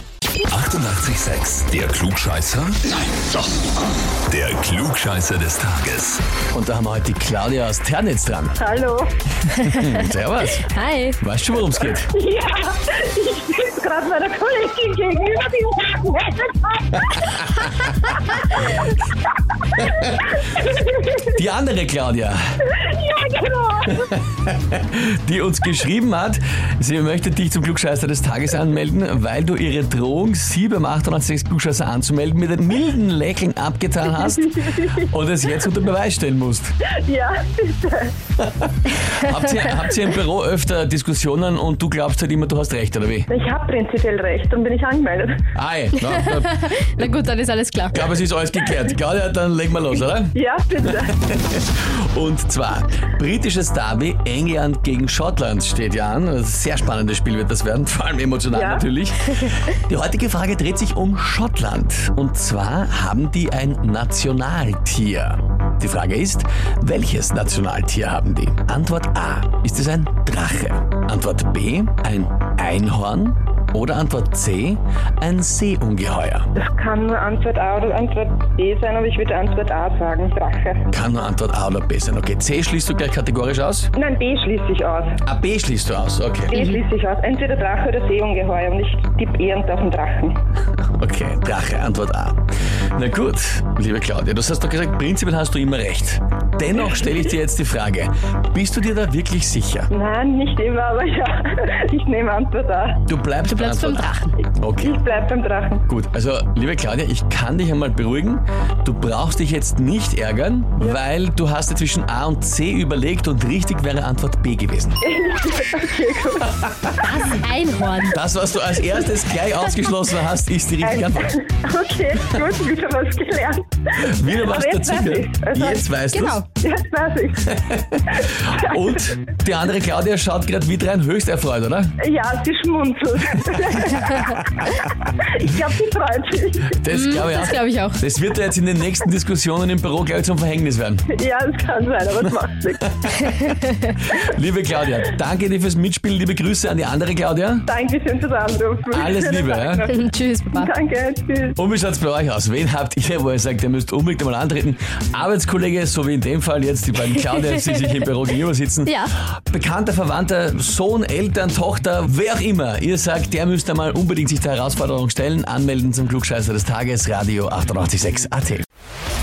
88,6. Der Klugscheißer? Nein, doch. Der Klugscheißer des Tages. Und da haben wir heute die Claudia aus Ternitz dran. Hallo. Servus. Hi. Weißt schon, worum es geht? Ja, ich sitze gerade meiner Kollegin gegenüber, die sagt, nein. Die andere Claudia, Ja, genau. die uns geschrieben hat, sie möchte dich zum Klugscheißer des Tages anmelden, weil du ihre Drohung, sie beim 886 Klugscheißer anzumelden, mit einem milden Lächeln abgetan hast und es jetzt unter Beweis stellen musst. Ja, bitte. Habt ihr, habt ihr im Büro öfter Diskussionen und du glaubst halt immer, du hast recht, oder wie? Ich habe prinzipiell recht, dann bin ich angemeldet. Ei, na, na, Na gut, dann ist alles klar. ich glaube, es ist alles geklärt. Claudia, dann legen wir los, oder? Ja, bitte. Und zwar britisches Derby, England gegen Schottland steht ja an. Ein sehr spannendes Spiel wird das werden, vor allem emotional Ja. natürlich. Die heutige Frage dreht sich um Schottland. Und zwar haben die ein Nationaltier. Die Frage ist, welches Nationaltier haben die? Antwort A, ist es ein Drache? Antwort B, ein Einhorn? Oder Antwort C, ein Seeungeheuer? Das kann nur Antwort A oder Antwort B sein, aber ich würde Antwort A sagen. Drache. Kann nur Antwort A oder B sein. Okay, C schließt du gleich kategorisch aus? Nein, B schließe ich aus. Ah, B schließt du aus, okay. B schließe ich aus. Entweder Drache oder Seeungeheuer und ich tippe eher auf den Drachen. Okay, Drache, Antwort A. Na gut, liebe Claudia, das hast du gesagt, prinzipiell hast du immer recht. Dennoch stelle ich dir jetzt die Frage, bist du dir da wirklich sicher? Nein, nicht immer, aber ja. Ich nehme Antwort A. Du bleibst, du bleibst beim Drachen. Okay, Ich bleibe beim Drachen. gut. Also, liebe Claudia, ich kann dich einmal beruhigen. Du brauchst dich jetzt nicht ärgern, weil du hast dir zwischen A und C überlegt und richtig wäre Antwort B gewesen. Das Einhorn. Das, was du als erstes gleich ausgeschlossen hast, ist die richtige Antwort. Okay, gut, wieder was gelernt. Wieder was Aber jetzt dazu. weiß ich's. Also, Jetzt weißt du Genau. Jetzt weiß ich. Und die andere Claudia schaut gerade wieder rein, höchst erfreut, oder? Ja, sie schmunzelt. ich glaube, sie freut sich. Das glaube ich, Mhm, Das auch. glaube ich auch. Das wird ja jetzt in den nächsten Diskussionen im Büro gleich zum Verhängnis werden. Ja, es kann sein, aber es macht nichts. Liebe Claudia, danke dir fürs Mitspielen. Liebe Grüße an die andere Claudia. Dankeschön fürs Anrufen. Alles Schönen Liebe, Tag ja. noch. Tschüss, Papa. Danke, tschüss. Und wie schaut's bei euch aus? Wen habt ihr, wo ihr sagt, ihr müsst unbedingt einmal antreten? Arbeitskollege, so wie in dem Fall jetzt die beiden Claudias, die sich im Büro gegenüber sitzen. Ja. Bekannter, Verwandter, Sohn, Eltern, Tochter, wer auch immer. Ihr sagt, der müsst einmal unbedingt sich der Herausforderung stellen. Anmelden zum Klugscheißer des Tages, Radio 886 AT.